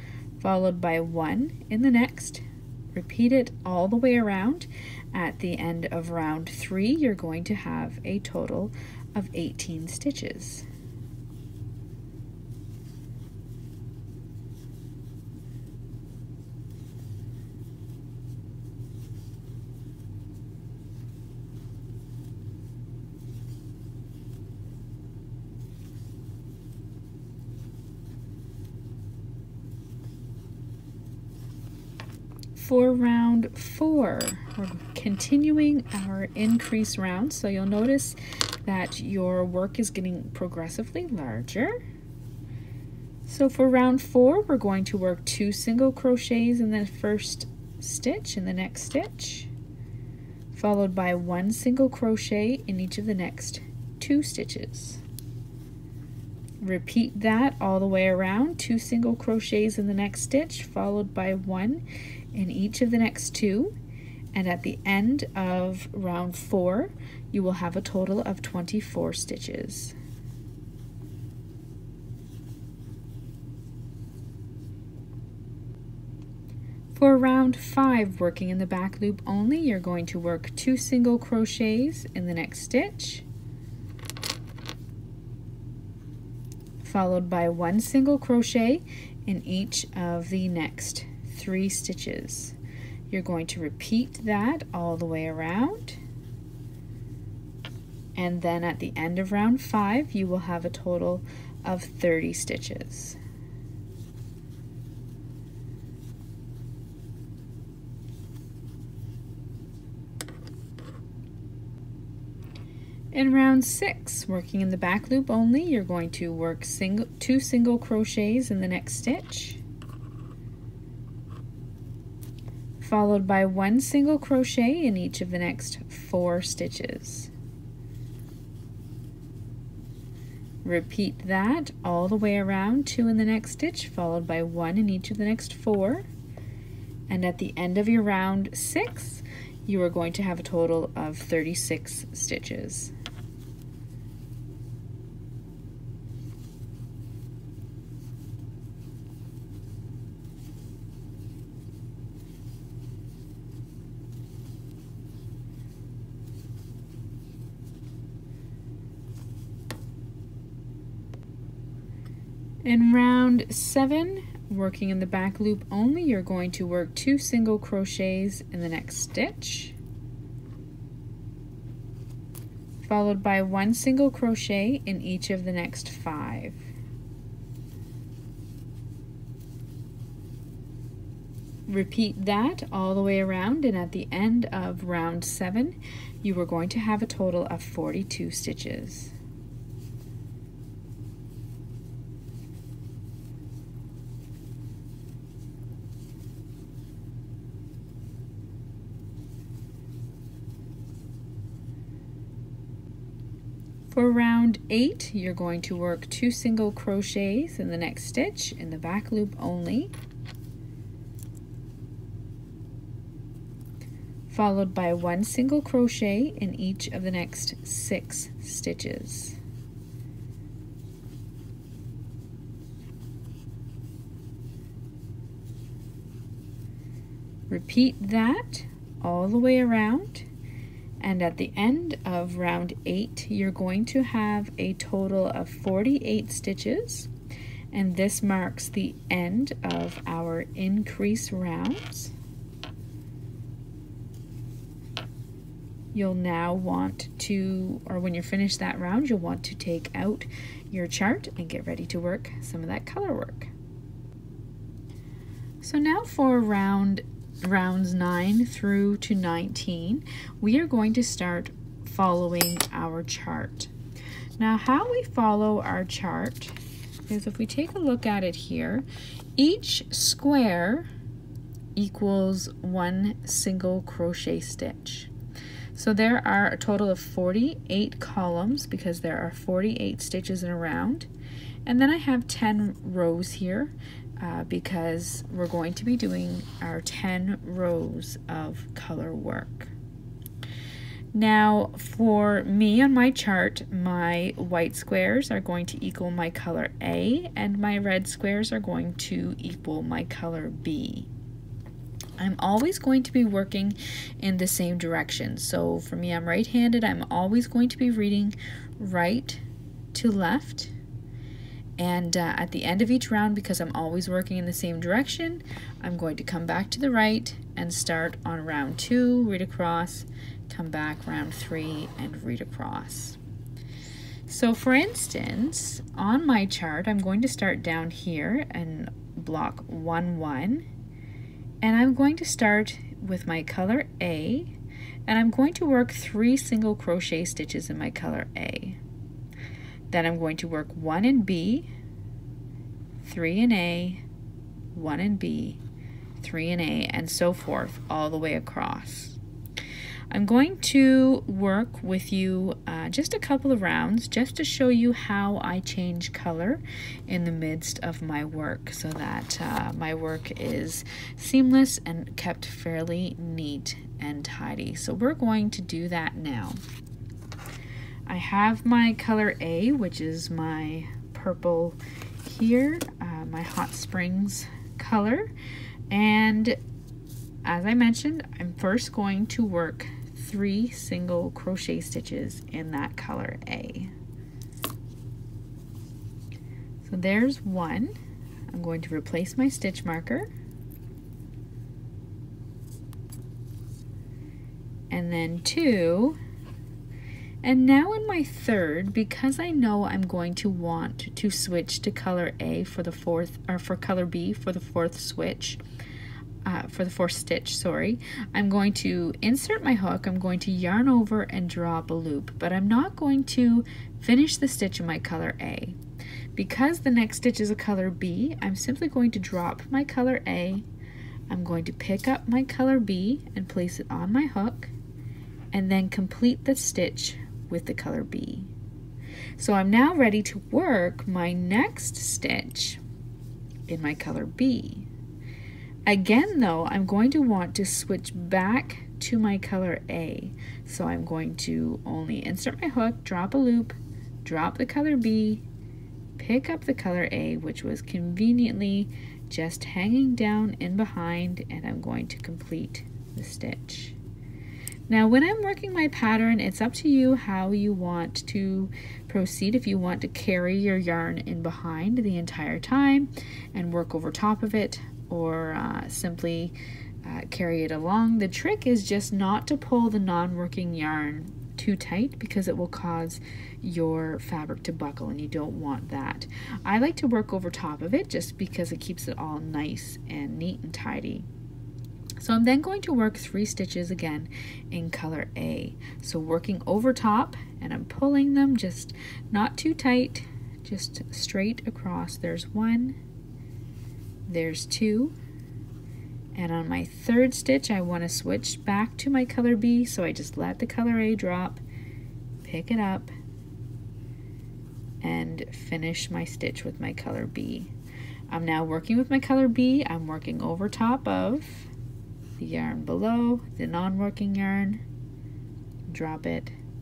followed by one in the next. Repeat it all the way around at the end of round three, you're going to have a total of 18 stitches. For round four. We're continuing our increase round, so you'll notice that your work is getting progressively larger. So for round four, we're going to work two single crochets in the first stitch in the next stitch, followed by one single crochet in each of the next two stitches. Repeat that all the way around, two single crochets in the next stitch, followed by one in each of the next two. And at the end of round four, you will have a total of 24 stitches. For round five, working in the back loop only, you're going to work two single crochets in the next stitch, followed by one single crochet in each of the next three stitches. You're going to repeat that all the way around. And then at the end of round five, you will have a total of 30 stitches. In round six, working in the back loop only, you're going to work single, two single crochets in the next stitch. Followed by one single crochet in each of the next four stitches. Repeat that all the way around, two in the next stitch, followed by one in each of the next four. And at the end of your round six, you are going to have a total of 36 stitches. In round seven, working in the back loop only, you're going to work two single crochets in the next stitch, followed by one single crochet in each of the next five. Repeat that all the way around and at the end of round seven, you are going to have a total of 42 stitches. For round eight, you're going to work two single crochets in the next stitch in the back loop only, followed by one single crochet in each of the next six stitches. Repeat that all the way around and at the end of round 8, you're going to have a total of 48 stitches. And this marks the end of our increase rounds. You'll now want to, or when you're finished that round, you'll want to take out your chart and get ready to work some of that color work. So now for round rounds 9 through to 19, we are going to start following our chart. Now how we follow our chart is if we take a look at it here, each square equals one single crochet stitch. So there are a total of 48 columns because there are 48 stitches in a round. And then I have 10 rows here uh, because we're going to be doing our 10 rows of color work. Now for me on my chart, my white squares are going to equal my color A and my red squares are going to equal my color B. I'm always going to be working in the same direction. So for me, I'm right-handed. I'm always going to be reading right to left. And uh, at the end of each round, because I'm always working in the same direction, I'm going to come back to the right and start on round two, read across, come back round three, and read across. So for instance, on my chart, I'm going to start down here and block 1, 1, and I'm going to start with my color A and I'm going to work three single crochet stitches in my color A. Then I'm going to work one in B, three in A, one in B, three in A, and so forth all the way across. I'm going to work with you uh, just a couple of rounds just to show you how I change color in the midst of my work so that uh, my work is seamless and kept fairly neat and tidy. So we're going to do that now. I have my color A, which is my purple here, uh, my Hot Springs color. And as I mentioned, I'm first going to work three single crochet stitches in that color A. So there's one. I'm going to replace my stitch marker. And then two. And now in my third, because I know I'm going to want to switch to color A for the fourth, or for color B for the fourth switch, uh, for the fourth stitch, sorry, I'm going to insert my hook, I'm going to yarn over and draw up a loop, but I'm not going to finish the stitch in my color A. Because the next stitch is a color B, I'm simply going to drop my color A, I'm going to pick up my color B and place it on my hook, and then complete the stitch with the color B. So I'm now ready to work my next stitch in my color B. Again though, I'm going to want to switch back to my color A. So I'm going to only insert my hook, drop a loop, drop the color B, pick up the color A, which was conveniently just hanging down in behind, and I'm going to complete the stitch. Now when I'm working my pattern, it's up to you how you want to proceed. If you want to carry your yarn in behind the entire time and work over top of it, or uh, simply uh, carry it along. The trick is just not to pull the non-working yarn too tight because it will cause your fabric to buckle and you don't want that. I like to work over top of it just because it keeps it all nice and neat and tidy. So I'm then going to work three stitches again in color A. So working over top and I'm pulling them just not too tight, just straight across. There's one, there's two and on my third stitch I want to switch back to my color B so I just let the color A drop pick it up and finish my stitch with my color B I'm now working with my color B I'm working over top of the yarn below the non-working yarn drop it